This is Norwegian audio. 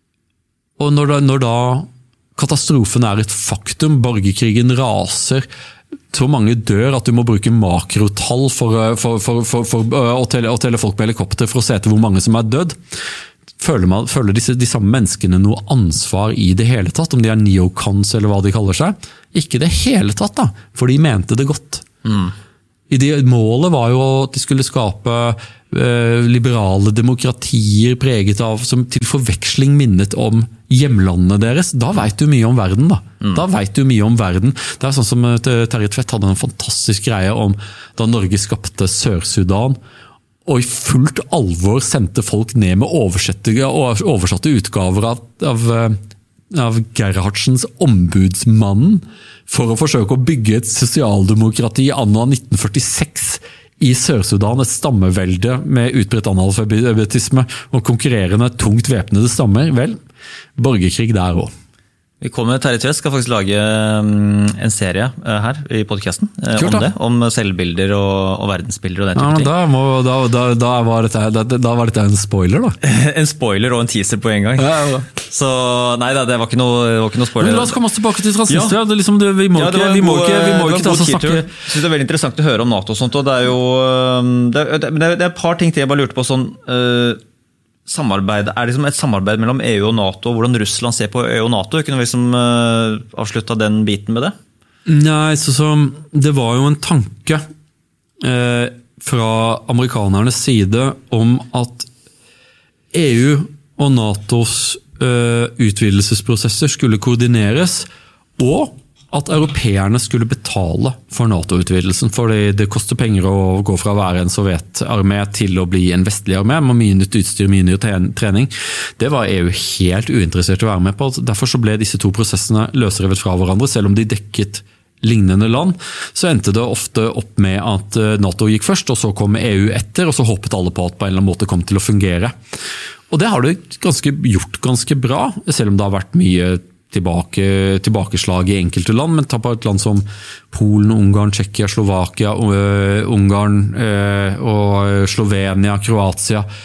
og når da, når da katastrofen er et faktum, borgerkrigen raser, så mange dør at du må bruke makrotall for, eh, for, for, for, for å, telle, å, telle, folk på helikopter for å se etter hvor mange som er dødd. Føler, man, føler disse, de samme menneskene noe ansvar i det hele tatt? Om de er neocons eller hva de kaller seg? Ikke i det hele tatt, da, for de mente det godt. Mm. Målet var jo at de skulle skape Eh, liberale demokratier preget av, som til forveksling minnet om hjemlandene deres. Da veit du mye om verden. Da mm. Da vet du mye om verden. Det er sånn som eh, Terje Tvedt hadde en fantastisk greie om da Norge skapte Sør-Sudan. Og i fullt alvor sendte folk ned med oversatte, oversatte utgaver av, av, eh, av Gerhardsens 'Ombudsmannen' for å forsøke å bygge et sosialdemokrati anno 1946 i Sør-Sudan et stammevelde med utbredt analfabetisme og konkurrerende tungt væpnede stammer. Vel, borgerkrig der òg. Vi kommer, Terje Tvedt skal faktisk lage mm, en serie eh, her i podkasten eh, om det. Om selvbilder og, og verdensbilder og den type ja, ting. Da, må, da, da, da, var dette, da, var dette, en spoiler, da. en spoiler og en teaser på en gang. Ja, ja. Så nei da, det var ikke noe, var ikke noe spoiler. Men la oss komme oss tilbake til transnistria. Liksom, vi må ikke, vi må ikke, vi må ikke ta oss og snakke Jeg synes Det er veldig interessant å høre om Nato og sånt. og Det er jo det, det, det er et par ting til jeg bare lurte på. sånn, uh, samarbeid, Er liksom et samarbeid mellom EU og Nato, og hvordan Russland ser på EU og Nato? Kunne vi liksom, uh, avslutta den biten med det? Nei, så, så Det var jo en tanke eh, fra amerikanernes side om at EU og Natos eh, utvidelsesprosesser skulle koordineres, og at europeerne skulle betale for Nato-utvidelsen. Fordi det koster penger å gå fra å være en sovjetarmé til å bli en vestlig armé med mye nytt utstyr mye ny trening. Det var EU helt uinteressert i å være med på. Derfor så ble disse to prosessene løsrevet fra hverandre, selv om de dekket lignende land, så endte det ofte opp med at eh, Nato gikk først, og så kom EU etter, og så håpet alle på at på en eller annen måte kom til å fungere. Og det har det ganske, gjort ganske bra, selv om det har vært mye tilbake, tilbakeslag i enkelte land, men ta på et land som Polen, Ungarn, Tsjekkia, Slovakia, uh, Ungarn uh, og Slovenia, Kroatia.